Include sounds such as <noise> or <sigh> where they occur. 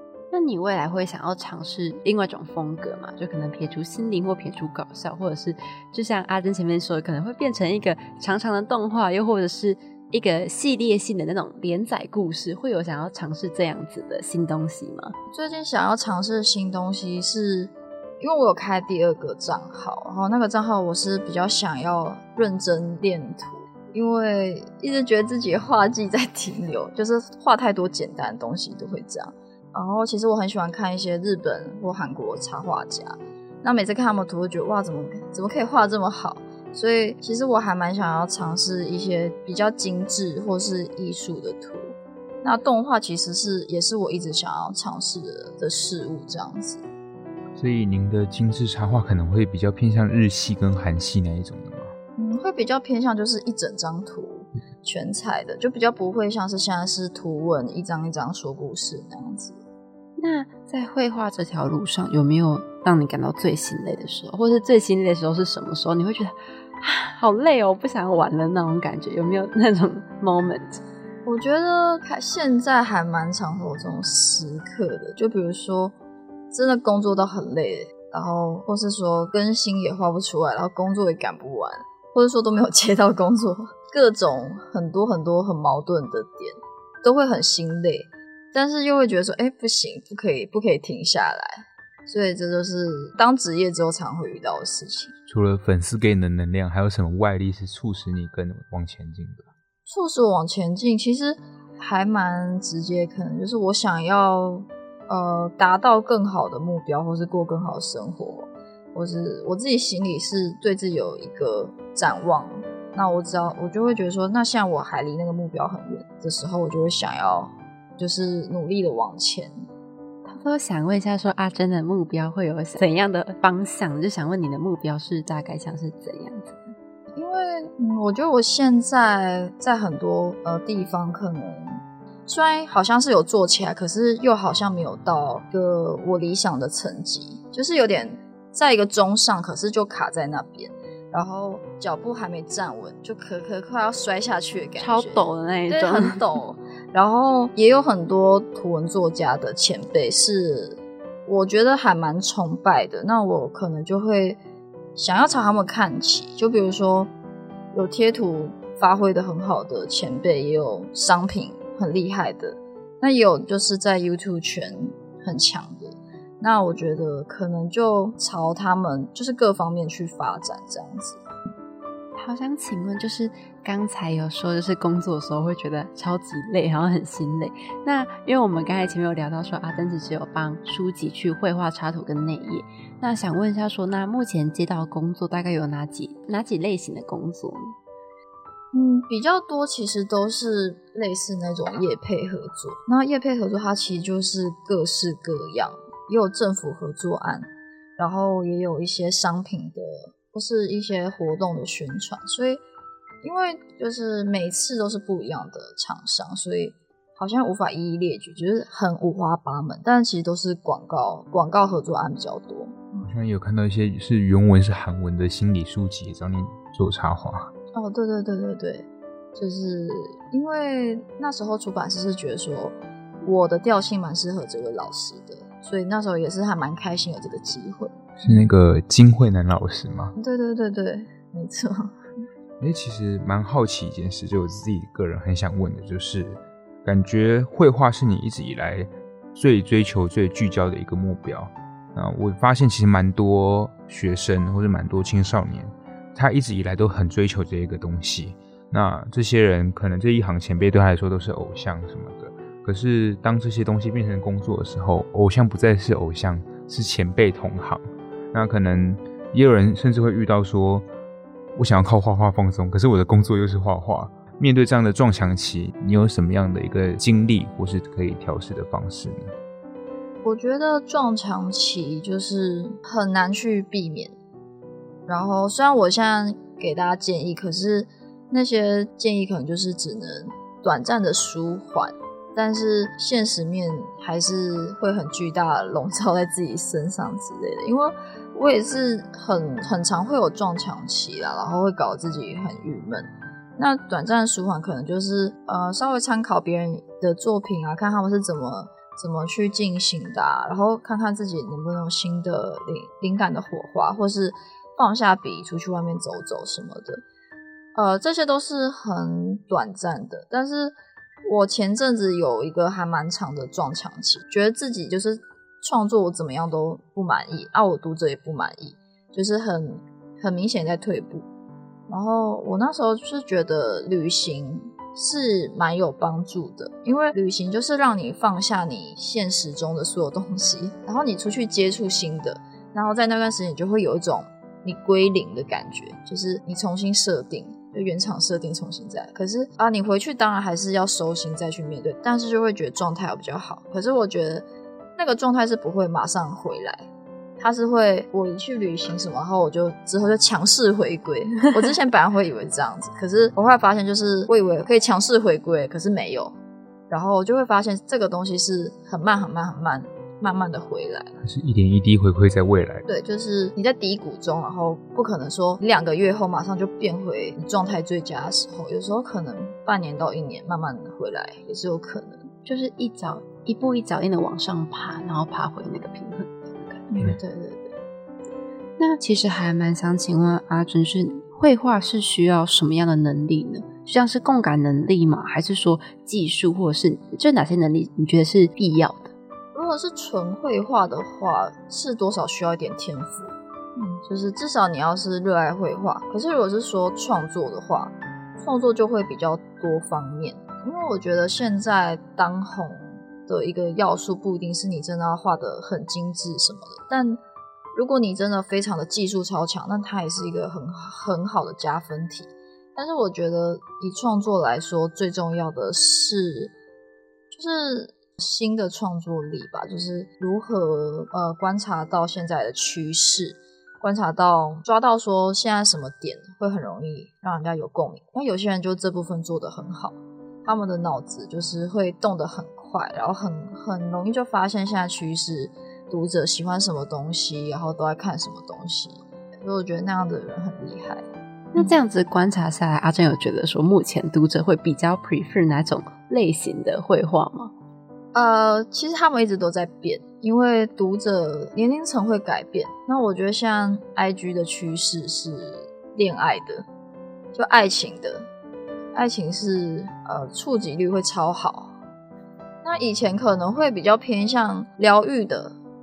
那你未来会想要尝试另外一种风格嘛？就可能撇除心灵或撇除搞笑，或者是就像阿珍前面说的，可能会变成一个长长的动画，又或者是一个系列性的那种连载故事，会有想要尝试这样子的新东西吗？最近想要尝试的新东西是，因为我有开第二个账号，然后那个账号我是比较想要认真练图，因为一直觉得自己画技在停留，就是画太多简单的东西都会这样。然后其实我很喜欢看一些日本或韩国插画家，那每次看他们图，就觉得哇，怎么怎么可以画这么好？所以其实我还蛮想要尝试一些比较精致或是艺术的图。那动画其实是也是我一直想要尝试的的事物，这样子。所以您的精致插画可能会比较偏向日系跟韩系那一种的吗？嗯，会比较偏向就是一整张图全彩的，就比较不会像是现在是图文一张一张说故事那样子。那在绘画这条路上，有没有让你感到最心累的时候，或是最心累的时候是什么时候？你会觉得，好累哦，不想玩了那种感觉，有没有那种 <laughs> moment？我觉得现在还蛮常有这种时刻的，就比如说真的工作到很累，然后或是说更新也画不出来，然后工作也赶不完，或者说都没有接到工作，各种很多很多很矛盾的点，都会很心累，但是又会觉得说，哎，不行，不可以，不可以停下来。所以这就是当职业之后常会遇到的事情。除了粉丝给你的能量，还有什么外力是促使你更往前进的？促使我往前进，其实还蛮直接，可能就是我想要呃达到更好的目标，或是过更好的生活，或是我自己心里是对自己有一个展望。那我只要我就会觉得说，那现在我还离那个目标很远的时候，我就会想要就是努力的往前。偷偷想问一下，说阿珍的目标会有怎样的方向？就想问你的目标是大概像是怎样子？因为嗯，我觉得我现在在很多呃地方，可能虽然好像是有做起来，可是又好像没有到一个我理想的层级，就是有点在一个中上，可是就卡在那边，然后脚步还没站稳，就可可快要摔下去的感觉，超陡的那一，种，很陡。<laughs> 然后也有很多图文作家的前辈是我觉得还蛮崇拜的，那我可能就会想要朝他们看齐。就比如说有贴图发挥的很好的前辈，也有商品很厉害的，那也有就是在 YouTube 圈很强的。那我觉得可能就朝他们就是各方面去发展这样子。好想请问，就是刚才有说，就是工作的时候会觉得超级累，然后很心累。那因为我们刚才前面有聊到说，阿珍只是有帮书籍去绘画插图跟内页。那想问一下说，那目前接到工作大概有哪几哪几类型的工作呢？嗯，比较多其实都是类似那种业配合作。那业配合作它其实就是各式各样，也有政府合作案，然后也有一些商品的或是一些活动的宣传。所以因为就是每次都是不一样的厂商，所以好像无法一一列举，就是很五花八门。但其实都是广告广告合作案比较多。好像有看到一些是原文是韩文的心理书籍，找你做插画。哦，对对对对对，就是因为那时候出版社是觉得说我的调性蛮适合这位老师的，所以那时候也是还蛮开心有这个机会。是那个金惠南老师吗？对对对对，没错。<laughs> 哎，其实蛮好奇一件事，就我自己个人很想问的，就是感觉绘画是你一直以来最追求、最聚焦的一个目标。啊，我发现其实蛮多学生或者蛮多青少年。他一直以来都很追求这一个东西，那这些人可能这一行前辈对他来说都是偶像什么的。可是当这些东西变成工作的时候，偶像不再是偶像，是前辈同行。那可能也有人甚至会遇到说，我想要靠画画放松，可是我的工作又是画画。面对这样的撞墙期，你有什么样的一个经历或是可以调试的方式呢？我觉得撞墙期就是很难去避免。然后，虽然我现在给大家建议，可是那些建议可能就是只能短暂的舒缓，但是现实面还是会很巨大的笼罩在自己身上之类的。因为我也是很很常会有撞墙期啦，然后会搞自己很郁闷。那短暂的舒缓可能就是呃，稍微参考别人的作品啊，看他们是怎么怎么去进行的，然后看看自己能不能有新的灵灵感的火花，或是。放下笔，出去外面走走什么的，呃，这些都是很短暂的。但是我前阵子有一个还蛮长的撞墙期，觉得自己就是创作我怎么样都不满意，啊，我读者也不满意，就是很很明显在退步。然后我那时候就是觉得旅行是蛮有帮助的，因为旅行就是让你放下你现实中的所有东西，<laughs> 然后你出去接触新的，然后在那段时间你就会有一种。你归零的感觉，就是你重新设定，就原厂设定重新再。可是啊，你回去当然还是要收心再去面对，但是就会觉得状态比较好。可是我觉得那个状态是不会马上回来，他是会我一去旅行什么，然后我就之后就强势回归。我之前本来会以为这样子，可是我后来发现，就是我以为可以强势回归，可是没有，然后我就会发现这个东西是很慢很慢很慢。慢慢的回来，是一点一滴回馈在未来。对，就是你在低谷中，然后不可能说两个月后马上就变回你状态最佳的时候，有时候可能半年到一年慢慢的回来也是有可能，就是一早一步一脚印的往上爬，然后爬回那个平衡的感觉。对对对。那其实还蛮想请问阿珍，是绘画是需要什么样的能力呢？像是共感能力吗？还是说技术，或者是这哪些能力你觉得是必要的？如果是纯绘画的话，是多少需要一点天赋，嗯，就是至少你要是热爱绘画。可是如果是说创作的话，创作就会比较多方面，因为我觉得现在当红的一个要素不一定是你真的要画的很精致什么的，但如果你真的非常的技术超强，那它也是一个很很好的加分题。但是我觉得以创作来说，最重要的是就是。新的创作力吧，就是如何呃观察到现在的趋势，观察到抓到说现在什么点会很容易让人家有共鸣。那有些人就这部分做得很好，他们的脑子就是会动得很快，然后很很容易就发现现在趋势，读者喜欢什么东西，然后都在看什么东西。所以我觉得那样的人很厉害。那这样子观察下来，阿珍有觉得说目前读者会比较 prefer 哪种类型的绘画吗？呃，其实他们一直都在变，因为读者年龄层会改变。那我觉得像 I G 的趋势是恋爱的，就爱情的，爱情是呃触及率会超好。那以前可能会比较偏向疗愈的，